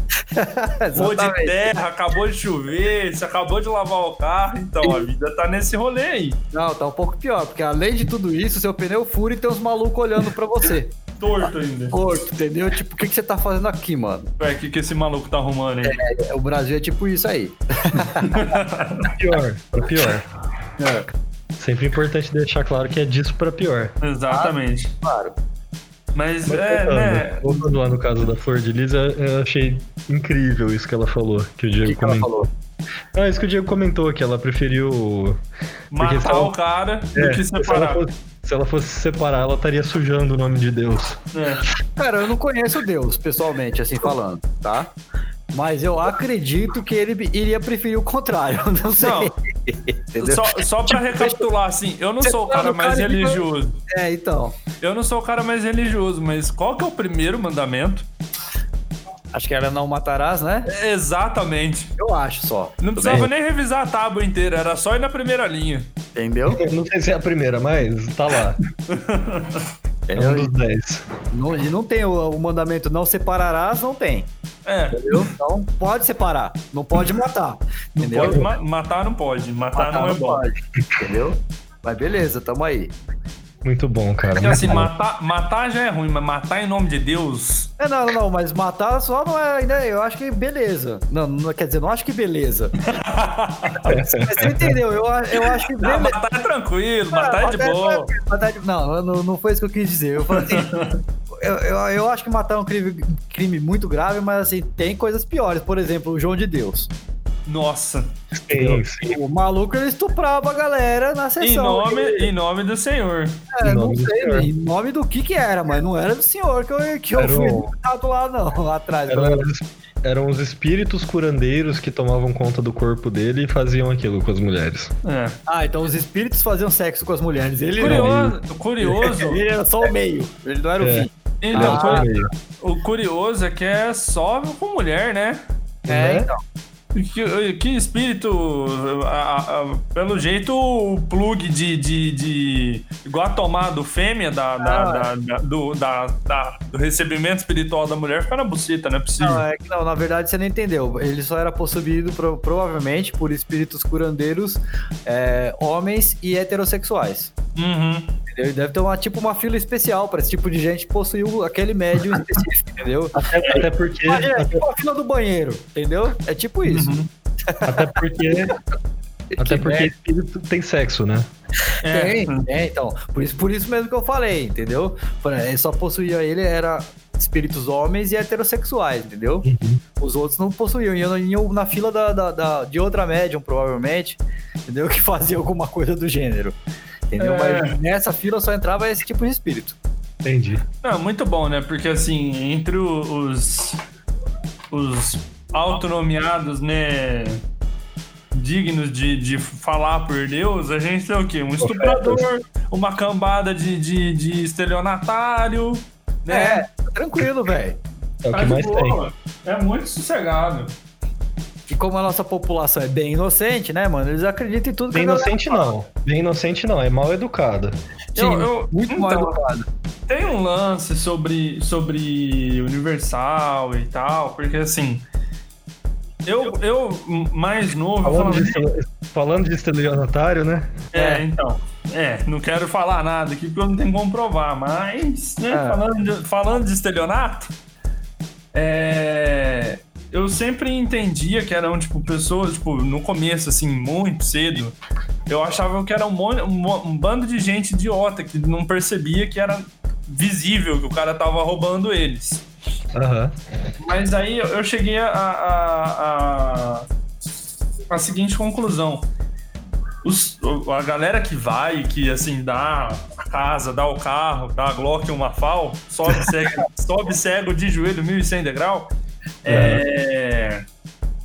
rua de Exatamente. terra, acabou de chover, você acabou de lavar o carro, então a vida tá nesse rolê aí. Não, tá um pouco pior, porque além de tudo isso, seu pneu fura e tem uns malucos olhando pra você. Torto ainda. Torto, entendeu? Tipo, o que, que você tá fazendo aqui, mano? Ué, o que, que esse maluco tá arrumando aí? É, o Brasil é tipo isso aí. Pra pior, pra pior. É. Sempre importante deixar claro que é disso pra pior. Exatamente. Ah, Claro. Mas Mas é, voltando, né? voltando lá no caso da Flor de Lis, eu- eu achei incrível isso que ela falou, que o O Diego que, que ela comentou. falou? Ah, isso que o Diego comentou, que ela preferiu Porque se Matar ela- o cara É, do que se, ela separar. fosse, se ela fosse separar, ela estaria sujando o nome de Deus. É. Cara, eu não conheço Deus, pessoalmente, assim falando, tá? Mas eu acredito que ele iria preferir o contrário. Não sei. Não. Entendeu? Só, só pra recapitular, assim, eu não Tipo, Você sou o tá cara no mais cara e fica- religioso. É, então. Eu não sou o cara mais religioso, mas qual que é o primeiro mandamento? Acho que era não matarás, né? Exatamente. Eu acho só. Não precisava nem revisar a tábua inteira, era só ir na primeira linha. Entendeu? Eu Não sei se é a primeira, mas tá lá. É um dos Eu- dez. não, e não tem o, o mandamento não separarás, não tem. É. Entendeu? Então pode separar. Não pode matar. entendeu? Pode ma- matar não pode, matar, matar não é bom. pode. Entendeu? Mas beleza, tamo aí. Muito bom, cara. Porque muito assim, bom. matar, matar já é ruim, mas matar em nome de Deus. É, não, não, não, mas matar só não é ainda. Eu acho que beleza. Não, não quer dizer, não acho que beleza. mas você entendeu? Eu, a- eu acho que Ah, beleza. matar é tranquilo, matar é de boa. Matar é de- Não, não, não foi isso que eu quis dizer. Eu falei assim. Eu, eu, eu acho que matar é um crime, crime muito grave, mas assim, tem coisas piores. Por exemplo, o João de Deus. Nossa. Sim, sim. O maluco ele estuprava a galera na Em sessão. nome, em nome do Senhor. É, Em não nome do sei, senhor. em nome do que que era, mas não era do senhor que eu, que eu Era fui um- botado lá, não, lá atrás. né? Eram, os- eram os espíritos curandeiros que tomavam conta do corpo dele e faziam aquilo com as mulheres. É. Ah, então os espíritos faziam sexo com as mulheres. Ele não. Curioso, curioso, Ele era só o meio. Ele não era É. o fim. Ele é então, o Ah. primeiro, o curioso é que é só com mulher, né? É, né? então. Que, eh, que espírito. eh, a- a- pelo jeito, o plug de. de, de- igual a tomada fêmea da, da- Ah. da- da- do, da- da- do recebimento espiritual da mulher fica na buceta, não é possível. Não, é que não, na verdade você não entendeu. Ele só era possuído pro- provavelmente por espíritos curandeiros, é, homens e heterossexuais. Uhum. Entendeu? E deve ter uma, tipo uma fila especial pra esse tipo de gente que possuiu aquele médium específico, entendeu? Até, até porque. Imagina, é até, tipo a fila do banheiro, entendeu? É tipo isso. tá Uhum. até porque. Até Que porque espírito tem sexo, né? É. Tem, é, então. Por isso, por isso mesmo que eu falei, entendeu? Pra- ele Só possuía ele, era espíritos homens e heterossexuais, entendeu? Os outros não possuíam. E eu, e eu na fila da, da- da- de outra médium, provavelmente, entendeu? Que fazia alguma coisa do gênero. Entendeu? É. Mas nessa fila só entrava esse tipo de espírito. Entendi. Não, muito bom, né? Porque assim, entre o- os. os autonomeados, né? Dignos de, de falar por Deus, a gente tem o quê? Um estuprador, uma cambada de, de, de estelionatário, né? É, tranquilo, velho. É o Tá que de mais tem. boa. É muito sossegado. E como a nossa população é bem inocente, né, mano? Eles acreditam em tudo que Bem a galera inocente não. Bem inocente não, é mal educado. Sim, Eu- eu- muito mal então, educado. Tem um lance sobre, sobre Universal e tal, porque assim. Eu, eu mais novo, eu Falando falava, de, estel- falando de estelionatário, né? É, então. É, não quero falar nada aqui porque eu não tenho como provar, mas, né, É. falando, de, falando de estelionato, é, eu sempre entendia que eram, tipo, pessoas, tipo, no começo, assim, muito cedo, eu achava que era um, mon- um mo- um bando de gente idiota que não percebia que era visível que o cara tava roubando eles. Aham. Mas aí eu- eu cheguei a, a, a- a seguinte conclusão. Os- o- a galera que vai, que assim, dá a casa, dá o carro, dá a Glock e uma FAL, sobe cego, sobe cego de joelho 1.100 degrau, é,